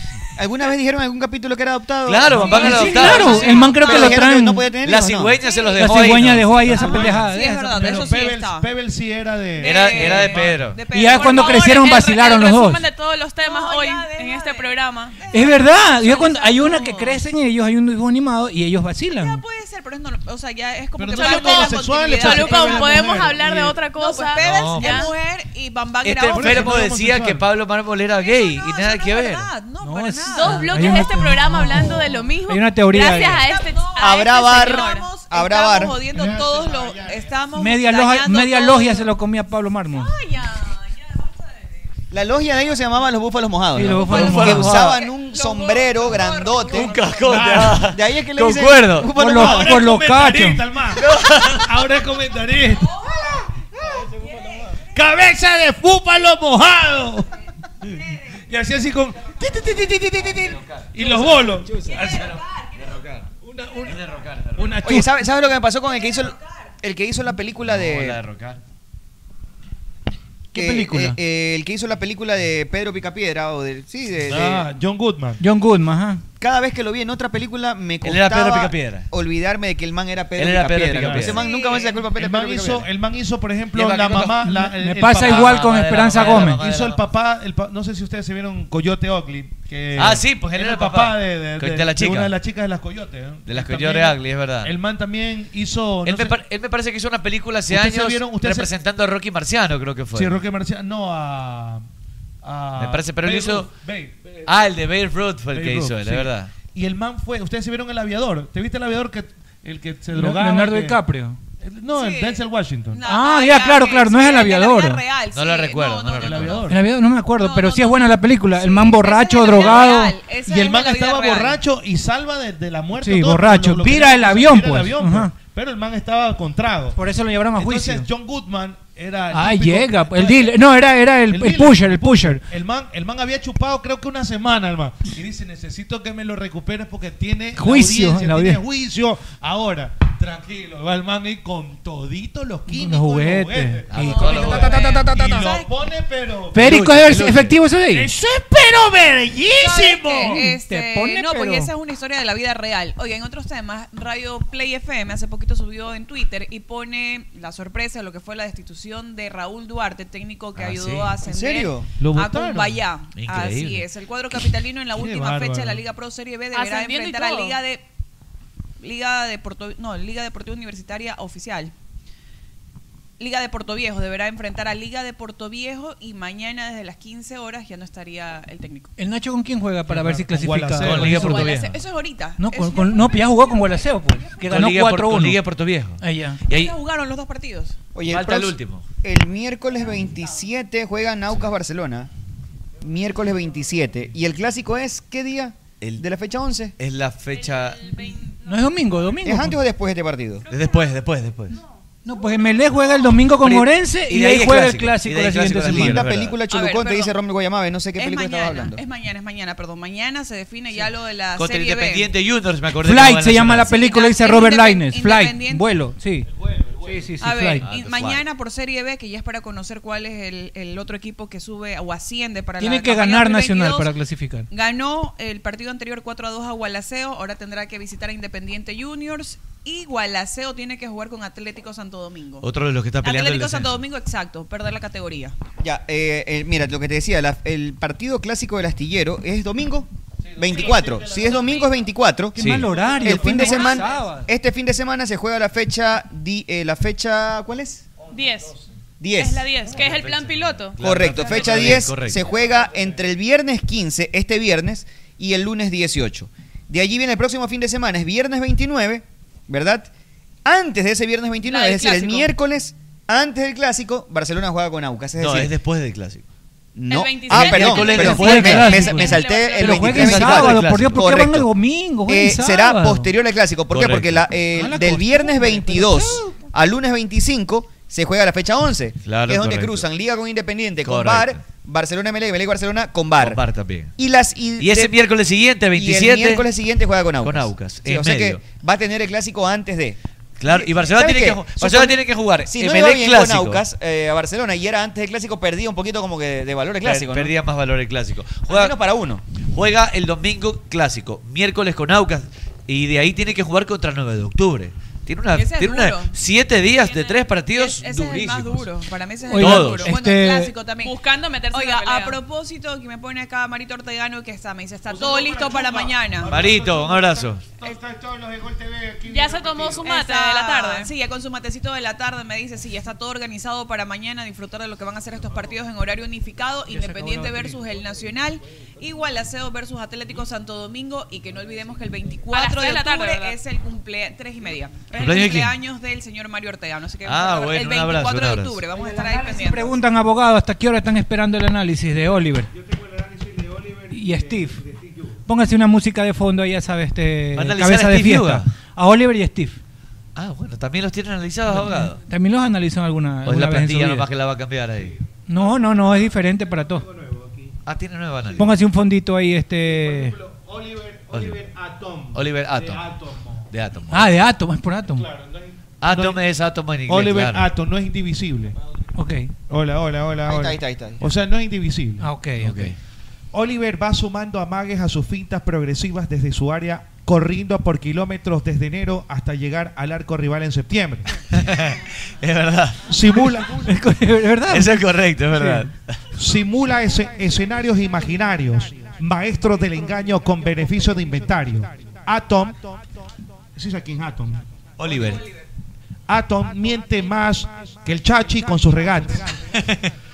¿Alguna vez dijeron en algún capítulo que era adoptado? Claro, van Sí, adoptados. claro. sí. el man creo que Pero lo dijeron traen. no podía tener La hijos, ¿no? Ah, cigüeña se los La dejó cigüeña ahí. dejó ahí esa pendejada. Sí, es verdad, eso sí está. Pebble sí era de. Era, era de Pedro. Y ya cuando crecieron vacilaron los dos. Resumen de todos los temas hoy en este programa. Es verdad. Ya cuando hay una que crecen y ellos hay un hijo animado y ellos vacilan. pues, Puede ser, pero es normal. O sea, ya es como que Pero no salió como homosexual, continuidad. le Lucón, podemos hablar de otra cosa. Pebbles No. es mujer y Bambán Este era hombre. enfermo decía que Pablo Mármol era gay y nada que ver. Dos bloques de este programa hablando de lo mismo. hay una teoría Gracias ahí. a este. a Habrá este bar. señor. Habrá bar. Estamos jodiendo todos los... Estamos Media loja, media logia se lo comía Pablo Mármol. La logia de ellos se llamaba Los Búfalos Mojados. Sí, ¿no? los Búfalos Que Mojados. usaban un sombrero grandote. Un cascote. De ahí es que le dicen Concuerdo. Búfalos Por los- Mojados. por los cachos. Ahora es comentarista. Cabeza de fúpalo mojado. Y así así con. Y los bolos. Una, Oye, ¿sabes sabes lo que me pasó con el que hizo el que hizo la película Eh, de ¿Qué que- película? eh, eh, el que hizo la película de Pedro Picapiedra o de sí de, de- Ah, John Goodman. John Goodman, ajá. cada vez que lo vi en otra película me Él era costaba Pedro Picapiedra. olvidarme de que el man era Pedro Él era Pedro Picapiedra. Picapiedra. Ese man nunca me hace culpa a Pedro El man, Picapiedra. hizo, el man hizo, por ejemplo, Lleva la aquí con mamá. los- la- el- Me el pasa papá. igual con Esperanza Gómez. Hizo el papá, el pa- no sé si ustedes se vieron Coyote Ugly. Que Ah, sí, pues él era el papá. de, de- Que- de de- la de chica. una de las chicas de las Coyotes. ¿eh? De las También- Coyote Ugly, es verdad. El man también hizo. Él no me, sé- par- él me parece que hizo una película hace ¿Ustedes se años vieron- ustedes se- representando a Rocky Marciano, creo que fue. Sí, Roque Marciano. No, a. a- me parece, pero él Babe hizo. Ruth, Babe, Babe. ah, el de Babe Ruth fue el Babe que Ruth, hizo, él, sí. es verdad. Y el man fue. Ustedes se vieron el aviador. ¿Te viste el aviador que el que se Le- drogaba? Leonardo que- DiCaprio. El- No, el Denzel Washington. Ah, ya, claro, claro. No es el aviador. No lo recuerdo, no, lo recuerdo. El aviador, no me acuerdo, pero sí es buena la película. El man borracho, drogado. Y el man estaba borracho y salva de, de la muerte. Sí, todo, borracho. que Vira le el hizo, avión, vira pues. Ajá. Pero el man estaba con trago. Por eso lo llevaron a juicio. Entonces John Goodman era. el Ah, típico- llega. El deal. No, era, era el, el dealer, pusher, el pusher. El man, el man había chupado creo que una semana, el man. Y dice, necesito que me lo recuperes porque tiene la Juicio, audiencia, la tiene audiencia. juicio. Ahora, tranquilo, va el man y con todito los químicos, los juguetes. juguetes. Ah, Y- todos los juguetes. Y lo pone, pero... Perico Lucha, es lucha. efectivo ese de ahí. Eso es pero bellísimo. Este, Te pone, no, porque pero- esa es una historia de la vida real. Oye, en otros temas, Radio Play FM hace poquito subió en Twitter y pone la sorpresa de lo que fue la destitución de Raúl Duarte, técnico que Ah, ayudó sí. a ¿En ascender serio? Lo a votaron. Cumbayá. Increíble. Así es. El cuadro capitalino en la Qué última bárbaro. fecha de la Liga Pro Serie B deberá Ascendiendo y enfrentar a todo. Liga de Liga de Porto, no, Liga Deportiva Universitaria oficial. Liga de Portoviejo deberá enfrentar a Liga de Portoviejo y mañana desde las 15 horas ya no estaría el técnico. ¿El Nacho con quién juega para ver si Con clasifica? Gualaceo. Con Liga Portoviejo. Eso es ahorita. No, con- con- no, ya jugó con Gualaceo, pues. Que Con ganó Liga Por- con 4-1. Liga Puerto Viejo. Ah, ya. Y ahí- Ya jugaron los dos partidos. Oye, Falta el prox- último. El miércoles 27 juega Naucas Barcelona. Miércoles 27 y el clásico es ¿qué día? de la fecha 11. Es la fecha. No es domingo, domingo. ¿Es antes o después de este partido? Después, después, después. No, pues Melé juega el domingo con Pero- Morense y, y de ahí ahí juega el el clásico, clásico y de ahí la siguiente clásico la semana. Linda es verdad. película A Cholucón, ver, te dice perdón. Romel Guayamabe, no sé qué es película mañana, estaba hablando. es mañana, es mañana, perdón. Mañana se define ya lo de la Contra Serie B. Independiente Juniors, me acordé. que Flight jugaba se en llama la Nacional. película, dice Indepen- Robert Lines. Flight, Independiente- vuelo, sí. Sí, sí, a sí, ver, Ah, Flight. y mañana por Serie B, que ya es para conocer cuál es el, el otro equipo que sube o asciende para la Tiene que campaña ganar Nacional 2022. para clasificar. Ganó el partido anterior 4 a 2 a Gualaceo, ahora tendrá que visitar a Independiente Juniors y Gualaceo tiene que jugar con Atlético Santo Domingo. Otro de los que está peleando. el Atlético Santo descenso. Domingo, exacto, perder la categoría. Ya, eh, eh, mira, lo que te decía, la- el partido clásico del astillero es domingo 24. Si es domingo es 24. Qué Sí. mal horario, El fin de pues, no semana, sábado. este fin de semana se juega la fecha, di- eh, la fecha, ¿cuál es? 10. 10. Es la 10, que es el plan piloto. Correcto, fecha Correcto, 10 correcto. se juega entre el viernes 15, este viernes, y el lunes 18. De allí viene el próximo fin de semana, es viernes 29, ¿verdad? Antes de ese viernes 29, La es del decir, el clásico. miércoles, antes del clásico, Barcelona juega con Aucas. Es No, decir, es después del clásico. No. El 27. Ah, perdón. Miércoles perdón. después del Me- me, clásico. me salté el Pero jueguen 23, sábado, 24. por Dios, ¿por qué van el Correcto. domingo? Jueguen Eh, será sábado. posterior al clásico. ¿Por qué? Correcto. Porque la, eh, del viernes 22 al lunes 25 se juega la fecha 11, Claro, que es donde correcto. cruzan Liga con Independiente, con Correcto. Bar, Barcelona Melec, Melec Barcelona con Bar. Compar también. Y las y, Y ese de- miércoles siguiente, y 27. el miércoles siguiente juega con Aucas. Con Aucas, Sí, en o sea que medio. va a tener el clásico antes de Claro, y Barcelona ¿Sabes tiene que, qué? ju- Barcelona Supon- tiene que jugar Si no Emelec iba bien con clásico. Aucas eh, a Barcelona y era antes del clásico, perdía un poquito como que de, de valor el Per- clásico. ¿no? Perdía más valor el clásico. Juega, para uno. Juega el domingo clásico, miércoles con Aucas y de ahí tiene que jugar contra el 9 de octubre. Tiene una, Ese es tiene una duro. siete días de tres partidos Ese es el más durísimos. duro. Para mí ese es Oiga, el más duro. Bueno, este- el clásico también. Buscando meterse en Oiga, la pelea. a propósito, que me pone acá Marito Ortegano, que está, me dice, está todo listo para mañana. Marito, un abrazo. Ya se tomó su mate de la tarde. Sí, ya con su matecito de la tarde me dice, sí, ya está todo organizado para mañana disfrutar de lo que van a hacer estos partidos en horario unificado, Ya se Independiente acabó la versus el Nacional, Igualaceo versus Atlético Santo Domingo y que no olvidemos que el 24 seis de de la tarde, octubre ¿verdad? es el cumpleaños, tres y media, es el ¿Cumpleaños de quién? cumpleaños del señor Mario Ortega, no sé qué. Ah, vamos a hablar. bueno, el un 24 abrazo, un de abrazo. octubre, vamos a estar ahí pendientes. Preguntan, abogado, ¿hasta qué hora están esperando el análisis de Oliver? Y Steve. Póngase una música de fondo ahí, ya sabe, este, ¿Va a analizar cabeza a de Steve fiesta. Yuga? A Oliver y a Steve. Eh, Ah, bueno, también los tienen analizados, abogado. También los analizó alguna, O es alguna vez la en su plantilla vida. nomás que la va a cambiar ahí. No, no, no, es diferente para todos. Ah, tiene nueva análisis. Póngase un fondito ahí, este... Oliver Atom. Oliver Atom. De Atom. Ah, de átomo, es por átomo. Atom es átomo en inglés. Oliver claro. Atom no es indivisible. Ok. Hola, hola, hola. Ahí está, hola. ahí está, ahí está. O sea, no es indivisible. Ah, ok, ok. Oliver va sumando amagues a sus fintas progresivas desde su área, corriendo por kilómetros desde enero hasta llegar al arco rival en septiembre. es verdad. Simula. es verdad. Eso es correcto, es verdad. Simula ese- escenarios imaginarios, maestros del engaño con beneficio de inventario. Atom. ¿Sí a quién es Atom? Oliver. Atom miente más que el Chachi con sus regates.